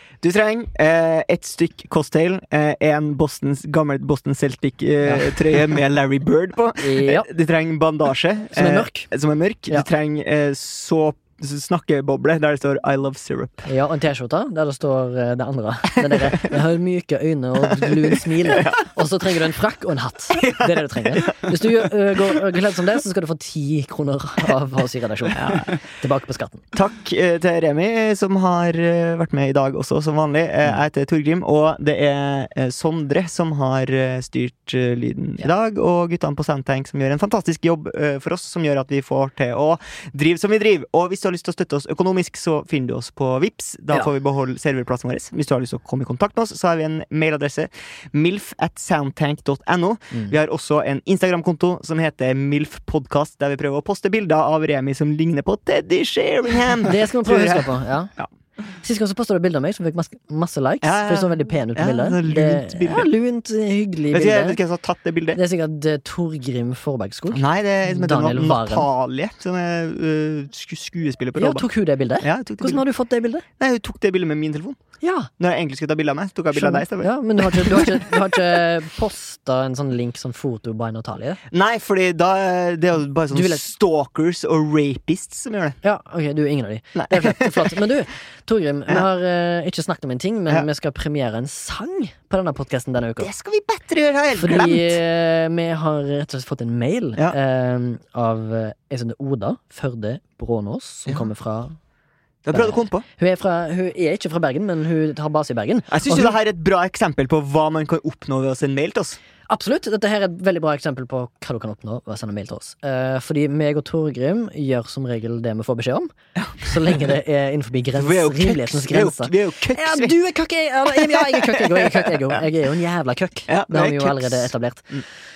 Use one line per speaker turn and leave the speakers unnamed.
Du trenger eh, et stykk cocktail, eh, en Bostons, gammel Boston Celtic-trøye med Larry Bird på.
Ja.
Eh, Du trenger bandasje.
Som er
eh,
mørk.
som er mørk.
Ja.
Du trenger eh, såp snakkeboble der det står 'I love syrup'.
Ja, og en T-skjorte der det står eh, det andre. Den derre jeg har myke øyne og lun smil. Og så trenger du en frakk og en hatt. Det er det du trenger. Hvis du eh, går kledd som det, så skal du få ti kroner av oss i redaksjonen. Tilbake på skatten.
Takk eh, til Remi, eh, som har eh, vært med i dag også, som vanlig. Eh, jeg heter Torgrim, og det er eh, Sondre som har eh, styrt eh, lyden i dag. Og guttene på Soundtank som gjør en fantastisk jobb eh, for oss, som gjør at vi får til å drive som vi driver. Og hvis du har lyst til å støtte oss økonomisk, så finner du oss på Vips Da
Ja.
får vi beholde serverplassen vår. Hvis du har lyst til å komme i kontakt med oss, så har vi en mailadresse milf at soundtank.no. Vi har også en Instagram-konto som heter milfpodkast, der vi prøver å poste bilder av Remi som ligner på Teddy Sheringham.
Det skal vi prøve å
Tror jeg.
huske på. Ja.
Ja.
Sist gang så posta du bilde av meg som fikk mas- masse likes.
Ja, ja, ja.
For jeg så veldig pen ut på
Ja,
bildet.
det er lunt
Det-
bilde.
Ja, lunt, eh, hyggelig
Vet du vet du
bilde.
hvem som har tatt det bildet?
Det er sikkert eh, Torgrim Forbergskog.
Nei, det er som heter
Daniel
Nat-
Waren.
Natalie, som er øh, sku skuespiller på
Ja,
Loba.
tok hun det bildet?
Ja, hun tok det
Hvordan
bildet.
har du fått det bildet?
Nei, hun tok det bildet med min telefon.
Ja
Når jeg egentlig skulle ta bilde av meg, så tok jeg bilde av deg. i stedet.
Ja, men du har ikke, du har ikke, du har ikke posta en sånn link som foto by Natalie?
Nei, fordi da det er jo bare
Du
sånn
ville-
stalkers og rapists som gjør det.
Ja, ok, du er ingen av de.
Nei.
Det er flott, flott. Men du, Torgrim, vi
Ja.
har eh, ikke snakket om en ting, men
Ja.
vi skal premiere en sang på denne podkasten denne uka.
Det skal vi bedre gjøre, har jeg helt
Fordi
glemt!
eh, vi har rett og slett fått en mail
Ja.
eh, av eh, en som heter Oda Førde Brånås, som
Ja.
kommer fra
Jeg prøvde å komme på.
hun er, fra, hun er ikke fra Bergen, men hun har base i Bergen.
Jeg syns
Og
det her er et bra eksempel på hva man kan oppnå ved å sende mail til oss.
Absolutt. Dette her er et veldig bra eksempel på hva du kan oppnå ved å sende mail til oss. Eh, fordi meg og Torgrim gjør som regel det vi får beskjed om. Så lenge det er innenfor grens,
Vi er jo
rimelighetens
køks- vi er jo-
grenser.
vi er jo køks,
Ja,
vi.
du er køkk, jeg, eller, ja, jeg er køkk, jeg òg. Jeg, er køkk, jeg, også. jeg er jo en jævla køkk. det har
Ja, det
vi
er
jo
køks. Mm.
allerede etablert.